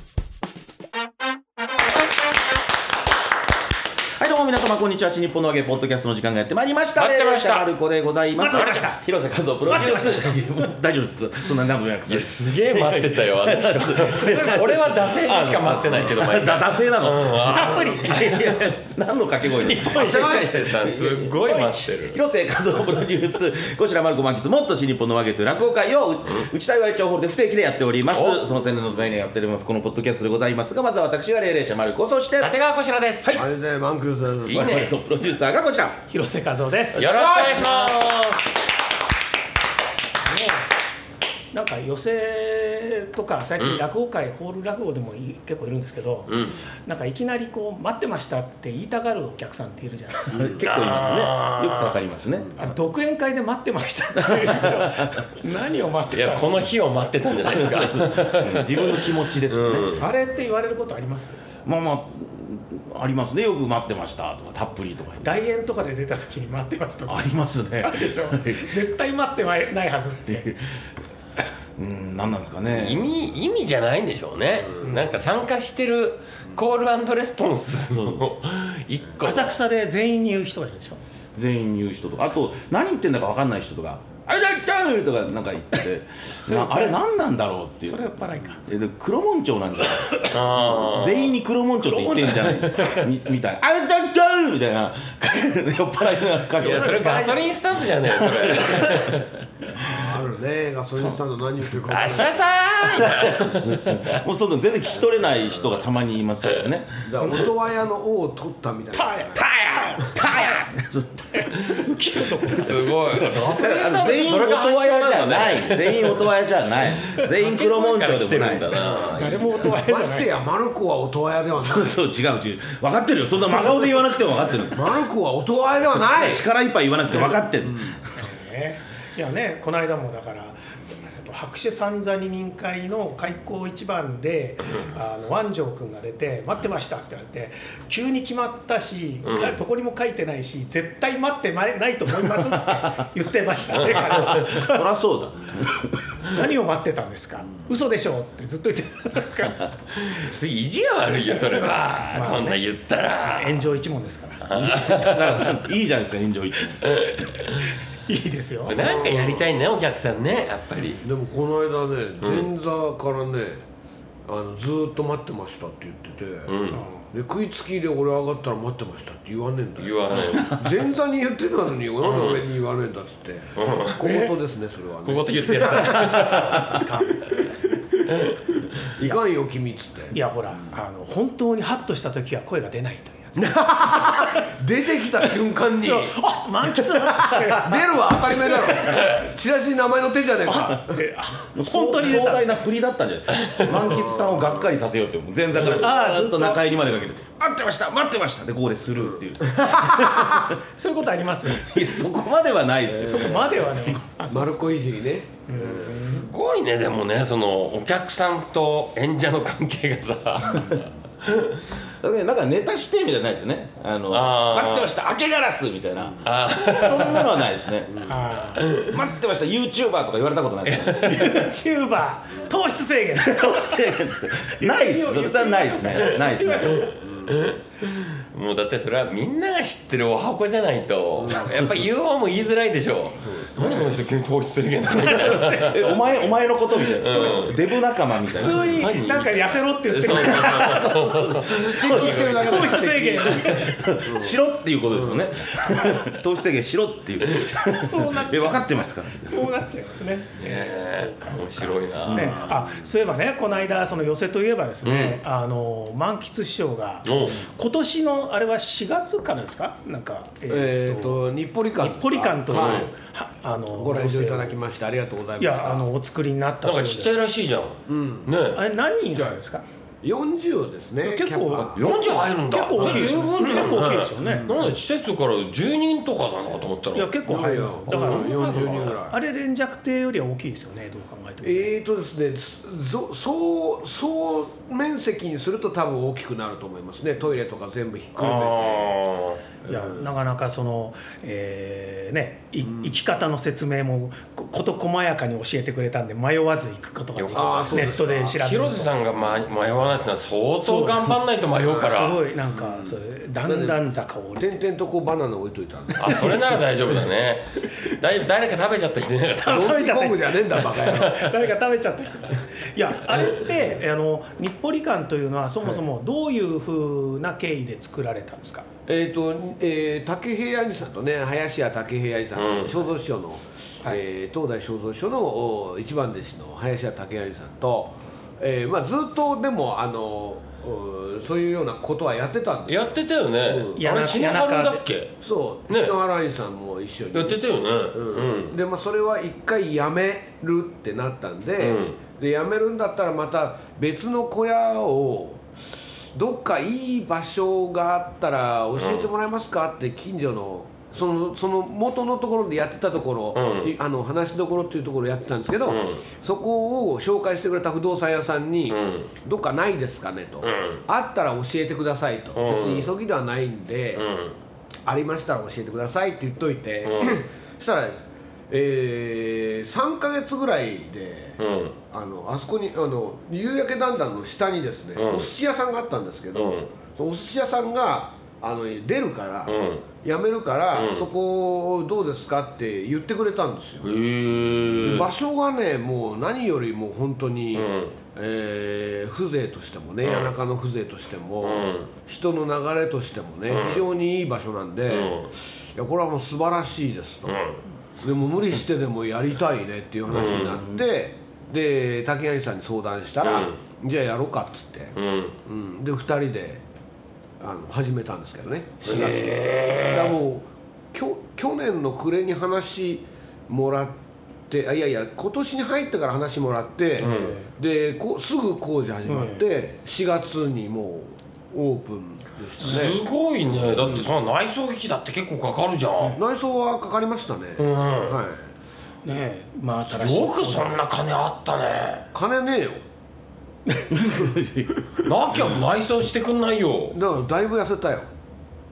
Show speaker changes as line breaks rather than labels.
はい、どうも皆様、こんにちは。新日本の揚げポッドキャストの時間がやってまいりました。
待ってました
レイラシャルコでございます。
待ってました
広瀬和夫プロデュ
待って
ース。 大丈夫です。そんな何もなくて。
すげえ待ってたよ、あの人俺は惰性にしか待ってないけど、 毎回
だ惰性な
うん
の。
あー
たっぷり。いやいや何の掛け声ですか
日本一周さんすごい待ってる
広瀬和夫プロデュース、こちらマルコ満喫、もっと新日本の和芸という落語会を、う内田岩井町ホールで不定期でやっております。
お
その宣伝の概念をやっております、このポッドキャストでございますが、まずは私が霊霊者マルコ、そして、
立川こちらです。
は
あれでマンクーさん
いいね、プロデューサーがこちら。
広瀬和夫です。。
よろしくお願いします
なんか寄席とか最近落語会、ホール落語でもい結構いるんですけど、
うん
なんかいきなりこう待ってましたって言いたがるお客さんっているじゃないで
結構いい
すか。
ですね。よくわかりますね。。
あ独演会で待ってましたってい う人何を待っ
い
てた
や、こ
の
の日を待ってたんじゃないですか
自分の気持ちですね
うん
あれって言われることあります
まあまあ、ありますね、よく待ってましたとか、たっぷりとか言って、
大演とかで出た時に待ってましたとか
ありますね。
あるでしょ絶対待ってないはずって
うん、なんなんですかね。
意味意味じゃないんでしょうね、
うん
なんか参加してるコールレスポンスの一個
浅草で全員に言う人がいるでしょ
全員言う人とか、あと、何言ってんだかわかんない人とか、あれだ、行っちゃうとか、なんか言ってて、なあれ、何なんだろうっていう。
それは酔っ払いか
えで黒門町なんじゃない
あー
全員に黒門町って言ってんじゃないみみ たいな、あれだ、行っちゃうみたいな、 酔っ払いな感
い
じ
やそれガソリンスタンドじゃねえよそれ
あるねガソリンスタンド何言ってるか分か
あ
ん
しゃ
ない
さ
もうその全然聞き取れない人がたまにいますからね。
だから音羽屋の王を取ったみたいな
パヤパヤ
ーいすごい
全員音羽屋じゃない。全員音羽屋じゃない。全員黒門町でもない。
誰も音は
ま
入らな
して
い
やマルコは音羽屋では
そ
な
う
い
そう違う違う。分かってるよ。そんな真 顔で言わなくても分かってる。
マルコは音羽屋ではない
力いっぱい言わなくて分かってる。
ね いやね、この間もだから、えっと白手三座二人会の開口一番で、あの万丈君が出て、待ってましたって言われて、急に決まったし、
うん
どこにも書いてないし、絶対待ってまないと思いますって言ってました
そ
ね、彼
り
は
ゃそうだ。
何を待ってたんですか、嘘でしょってずっと言ってたんで すから、
意地が悪いよそれは、
まあね
そんな言ったら
炎上一問ですから、
いいじゃないですか、炎上一
いいですよ。
なんかやりたいねお客さんねやっぱり
でもこの間ね
うん
前座からねあのずーっと待ってましたって言ってて、
うん
で食いつきで俺上がったら待ってましたって言わねえんだ
言
よ
わない
前座に言ってたのになんで俺に言わねえんだっつって
ん
小言ですねそれは
ここ
ね
で言ってやった
いかんよ君っつって
いやほらあの本当にハッとした時は声が出ないというやつ
出てきた瞬間に
あ満喫だ
出るは当たり前だ ろチラシに名前載ってんじゃねえか
問。本当に壮大な振りだったんじゃないですか。満喫さんをがっかりさせようって、前座からずっと中入りまでかけて、待ってました、待ってましたで、ここでスルーって いう。
そういうことあります
いやそこまではないですよ。
そこまではね
マルコイジーね
すごいねでもねそのお客さんと演者の関係が さ
だからねなんかネタ指定みたいなのないですよね。あの
あー
待ってました、明けガラスみたいな。
あ
そんなのはないです ね。
あ
待ってました、YouTuber とか言われたことないです ね。
ー YouTuber 糖質制限
ないです、絶対ないですね。ないですね。
もうだってそれはみんなが知ってるお箱じゃないとやっぱ言おうも言いづらいでしょ何この人急に糖質制限なのみたいな
えお前、お前のことみたいな
う。ん
デブ仲間みたい
普
な。
通になんか痩せろって言ってる
そうそうそう
糖質制限
しろっていうことですよね。投資制限しろっていう。
そうなっちゃ
え
う
分かってますから。
そうなっちゃいますね
ねえ面白いな、
ね、あそういえばね、この間、その寄席といえばですね、
う
あの満喫師匠が、
おう
今年のあれは4月からですか、なんか、
えっと日暮里館
日暮里館という、
はい
はあの
ご来場いただきましてありがとうございま
い
した
やあのお作りになった
なんか
という
ちっちゃいらしいじゃん
うん
ね
あれ何人いるんですか
40ですね
結構
え40入るんだ
結構大きいですよ
十分だ
結構大きいですよね
なんで施設から10人とかなのかと思ったら
いや結構入るんですよだから、あ
いやいや40人ぐらい
れ連弱亭よりは大きいですよねどう考えても、
えーとですね、ぞ総総面積にすると多分大きくなると思いますね、トイレとか全部ひっくる
い
あ
めて、
やなかなかその、えーね、い
うん
生き方の説明もこ事細やかに教えてくれたんで迷わず行くことができ
あーそう
ネ
で
ッ
す
トで調べ
広瀬さんが、ま、迷わないってのは相当頑張んないと迷うから
すごいなんか、それだんだん坂を降りて
点々とこうバナナ置いといたんだ
あそれなら大丈夫だねだい誰か食べちゃった人いなかった
ドンキコングじゃねえん だバカ野郎
誰か食べちゃった人いやあれってあの日暮里館というのはそもそもどういうふうな経緯で作られたんですか、
えーとえー竹平兄さんとね林家竹平兄さん、
うん
肖像師匠の、えー東大肖像師匠のお一番弟子の林家竹平兄さんと、えーまあ、ずっとでもあのうーそういうようなことはやってたんですよ
やってたよね、
うん
あれ篠原だっけ
そう、
ね
篠原兄さんも一緒に
やってたよね
うん
うん
でまあ、それは一回やめるってなったんで,、
う
でやめるんだったらまた別の小屋をどっかいい場所があったら教えてもらえますかって近所の。そのその元のところでやってたところ、
うん
いあの話しどころっていうところやってたんですけど、
うん
そこを紹介してくれた不動産屋さんに、
うん
どっかないですかねと、
うん
あったら教えてくださいと、
うん
別に急ぎではないんで、
うん
ありましたら教えてくださいって言っといて、
うん
そしたら、えー3ヶ月ぐらいで、
うん
あのあそこにあの夕焼けだんだんの下にですね、
うん
お寿司屋さんがあったんですけど、
うん
そのお寿司屋さんがあの出るか
う
ら、
ん
辞めるから、
うん
そこをどうですかって言ってくれたんですよ。
へえ
場所がね、もう何よりも本当
う
に、
ん
えー風情としてもね、
うん
谷中の風情としても、
うん
人の流れとしてもね、
うん
非常にいい場所なん
う
で、
ん
いやこれはもう素晴らしいですと、でも無理してでもやりたいねっていう話になって、で竹谷さんに相談したら、じゃあやろうかっつって、
うんうん
うんで2人であの始めたんですけどね4月
へー
だからもうきょ去年の暮れに話もらってあいやいや今年に入ってから話もらって、
う
でこうすぐ工事始まって、4月にもうオープンでした
す
ね
ごいねだってその内装機器だって結構かかるじゃん、
内装はかかりましたね、
うん
はい、
ねえまあ、新しい
よくそんな金あったね
金ねえよ
なきゃ内装してくんないよ
だからだいぶ痩せたよ